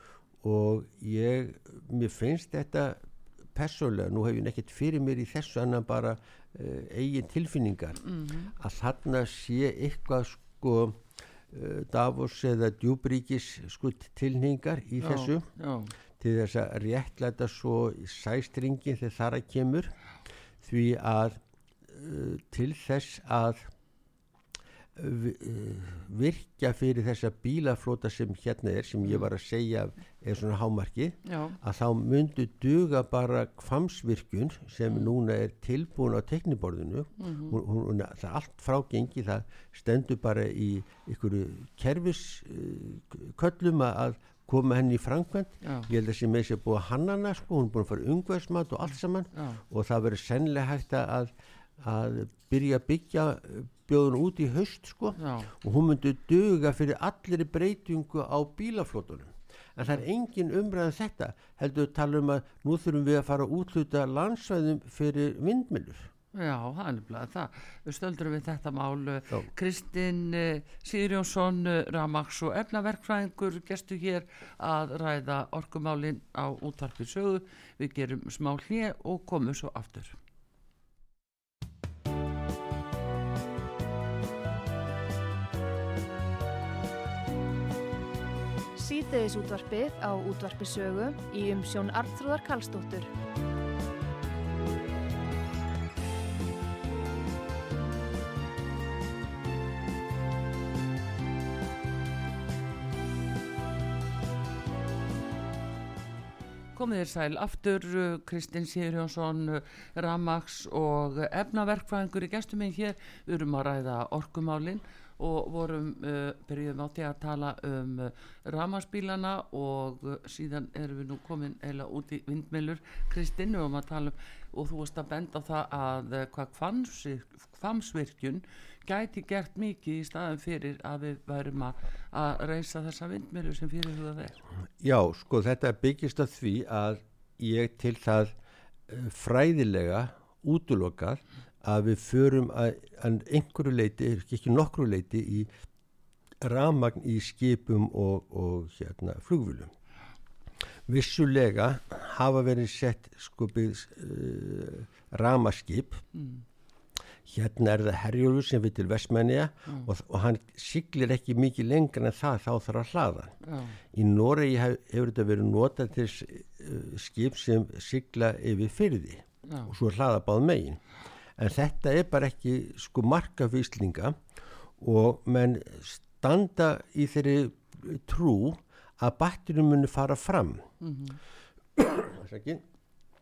og ég, mér finnst þetta persónlega, nú hef ég nekkert fyrir mér í þessu annan bara uh, eigin tilfinningar. Að þarna sé eitthvað sko uh, Davos eða djúbríkis sko tilningar í já, þessu. já, til þess að réttlæta svo sæstringin þegar þar að kemur. Því að uh, til þess að uh, vi- uh, virkja fyrir þessa bílaflota sem hérna er sem ég var að segja er svona hámarki já, að þá myndu duga bara kvamsvirkjun sem núna er tilbúin á tekniborðinu hún, hún, hún, það er allt frágengi það stendur bara í ykkur kerfis uh, köllum að koma henni í framkvæmt Já. ég held að sem með sér búið að hannana sko, hún er búin að fara umhverfsmat og allt saman. Já. og það verður sennilega hægt að, að byrja að byggja bjóðun út í haust sko já, og hún myndi duga fyrir allir breytingu á bílaflótunum en það er engin umræðan þetta heldur tala um að nú þurfum við að fara að útluta landsvæðum fyrir vindmilur já, það er nefnilega það. Við stöldurum við þetta mál. eh, Já. Kristinn uh, Sigurjónsson, uh, Ramax og efnaverkfræðingur gestu hér að ræða orkumálin á útvarpi sögu. Við gerum smá hlje og komum svo aftur. Síðdeðis útvarpið á útvarpi sögu í umsjón Arnþróðar Karlsdóttur. Komið þér sæl aftur, Kristinn Sigurjónsson, Ramax og efnaverkfræðingur í gestum minn hér. Við erum að ræða orkumálin og vorum, uh, byrjuðum á því að tala um uh, ramagsbílana og uh, síðan erum við nú komin eða út í vindmilur. Kristinn, erum að tala um og þú varst að benda á það að hvað kvamsvirk- kvamsvirkjun gæti gert mikið í staðin fyrir að við værum að, að reysa þessa vindmilur sem fyrir hugað er. Já, sko þetta byggist að því að ég til það fræðilega útulokað að við förum að, að einhverju leiti, ekki nokkru leiti í ramagn í skipum og, og hérna flugvölum. Vissulega hafa verið sett byggð uh, ramaskip hérna er það Herjólfur sem við til Vestmennja og, og hann siglir ekki mikið lengra en það þá þarf að hlaða. Já, Í Noregi hef, hefur þetta verið notað til uh, skip sem sigla yfir fyrði og svo hlaða báð megin. En þetta er bara ekki sko marka fýslinga og menn standa í þeirri trú að batterjum muni fara fram. Mm